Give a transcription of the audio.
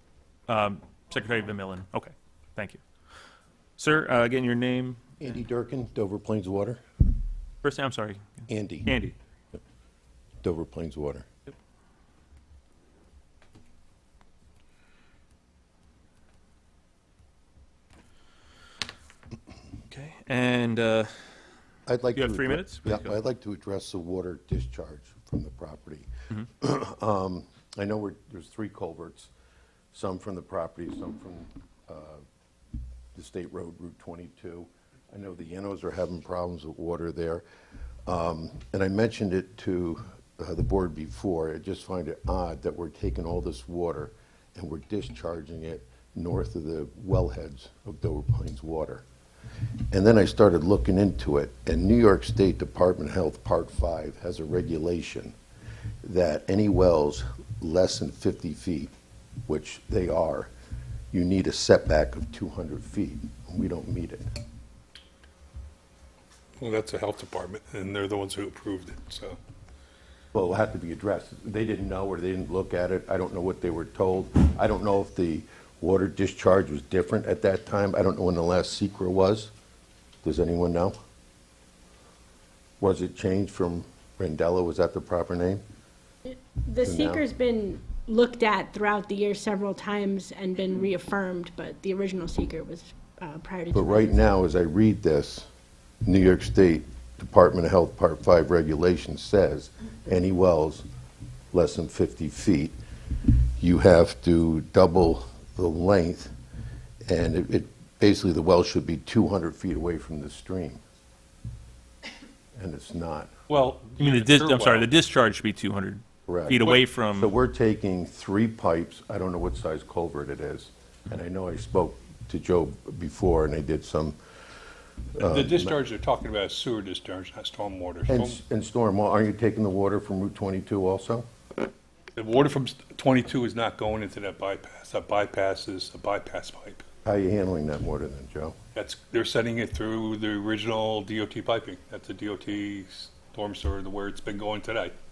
um, Secretary Van Millen. Okay, thank you. Sir, uh, again, your name, Andy Durkin, Dover Plains Water. first name, I'm sorry, Andy, Andy. Dover Plains Water. Okay, and, uh, I'd like to. You have three addre- minutes? Please Yeah, go. I'd like to address the water discharge from the property. Um, Mm-hmm. I know we're, there's three culverts, some from the property, some from uh, the state road, Route 22. I know the Yenos are having problems with water there. Um, And I mentioned it to uh, the board before, I just find it odd that we're taking all this water and we're discharging it north of the wellheads of Dover Plains Water. And then I started looking into it, and New York State Department of Health, Part 5, has a regulation that any wells less than 50 feet, which they are, you need a setback of 200 feet. We don't meet it. Well, that's the health department, and they're the ones who approved it, so. Well, it'll have to be addressed. They didn't know or they didn't look at it. I don't know what they were told. I don't know if the water discharge was different at that time. I don't know when the last secret was. Does anyone know? Was it changed from Rendella? Was that the proper name? The So now- seeker's been looked at throughout the year several times and been reaffirmed, but the original seeker was uh, prior to. Mm-hmm. But right now, as I read this, New York State Department of Health Part 5 regulation says any wells less than 50 feet, you have to double the length, and it- it, basically, the well should be 200 feet away from the stream. And it's not. Well. You mean the dis, I'm sorry, the discharge should be two hundred Correct. feet away So from, we're taking three pipes, I don't know what size culvert it is, and I know I spoke to Joe before, and I did some The discharge you're talking about is sewer discharge, not Uh, stormwater. And, Storm- s- and storm, well, aren't you taking the water from Route 22 also? The water from s- twenty-two is not going into that bypass. That bypass is a bypass pipe. How are you handling that water then, Joe? That's, they're sending it through the original DOT piping. That's the DOT storm sewer, the where it's been going today.